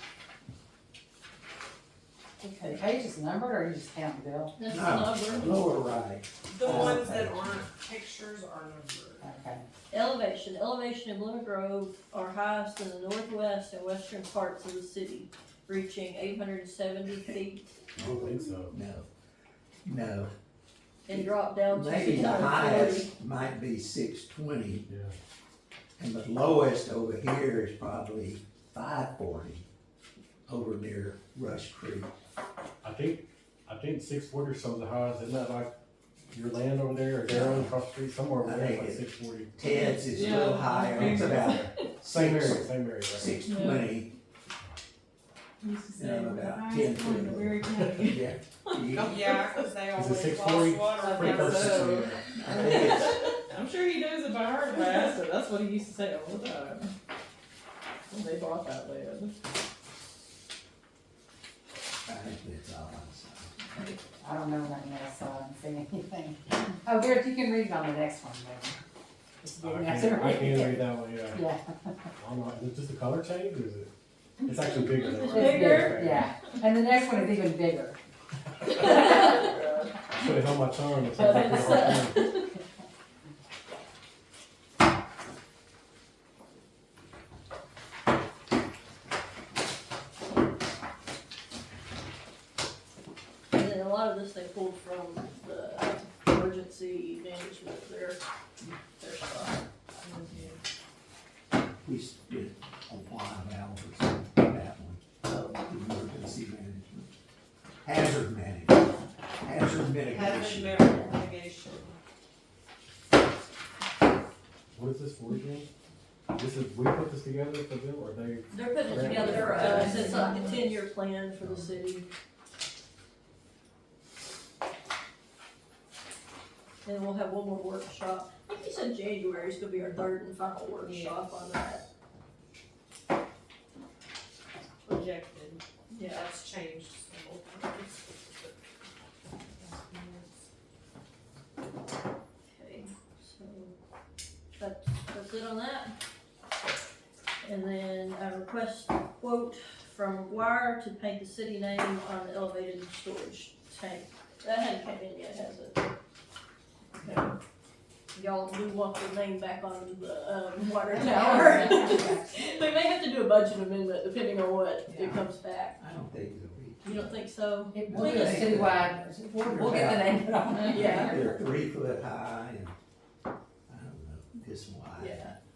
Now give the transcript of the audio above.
Okay, page is numbered or you just count Bill? That's the No. number, lower right, The Oh, ones that aren't pictures are numbered. Okay. elevation, elevation in Glen Grove are highest in the northwest and western parts of the city, reaching eight hundred and seventy feet I don't think so. no, no. and drop down to Maybe six the hundred and forty. highest might be six twenty, Yeah. and the lowest over here is probably five forty, over near Rush Creek. I think, I think six forty or so is the highest, isn't that like your land over there or their own across the street somewhere over I there, it's think like it- six forty? Ted's is a little Yeah. higher, it's about Same area, same area, right? six twenty, I used to say, Yeah, "The about highest 10 point in feet. Berry County." yeah. You- Yeah, cause they Oh. Is it always 640? lost water. Pretty down close to there. so. I think it's I'm sure he knows it by heart, but I asked him. That's what he used to say all the time when they bought that land. I think that's all I saw. I don't know nothing else, so I haven't seen anything. Oh, Garrett, you can read it on the next one, then. Just I didn't have can't, to I read can't it. read that one, yeah. Yeah. I don't know, is it just the color change or is it? It's actually bigger than It's that. It's Bigger? Yeah, and the next one is even bigger. Should have held my tongue. It's like a hard time. And then a lot of this they pulled from the emergency management, their, their stuff. We spent a while hours on that one, of emergency management. Hazard management, hazard Hazard mitigation. mitigation. What is this for again? This is, we put this together for them or they? They're putting it together for us, it's like a ten-year plan for the city. And we'll have one more workshop, I think you said January is gonna be our third and final workshop on that, Projected. yeah. That's changed several times. Okay, so that's, that's it on that. And then I request a quote from Wire to paint the city name on the elevated storage tank. That hasn't come in yet, has it? No. Y'all do want the name back on the, um, water tower. We may have to do a budget amendment depending on what it Yeah. comes back. I don't think it'll be. You don't think so? It We'll took us get- too wide. We'll get the name put on it. Yeah. They're three foot high and, I don't know, this wide. Yeah.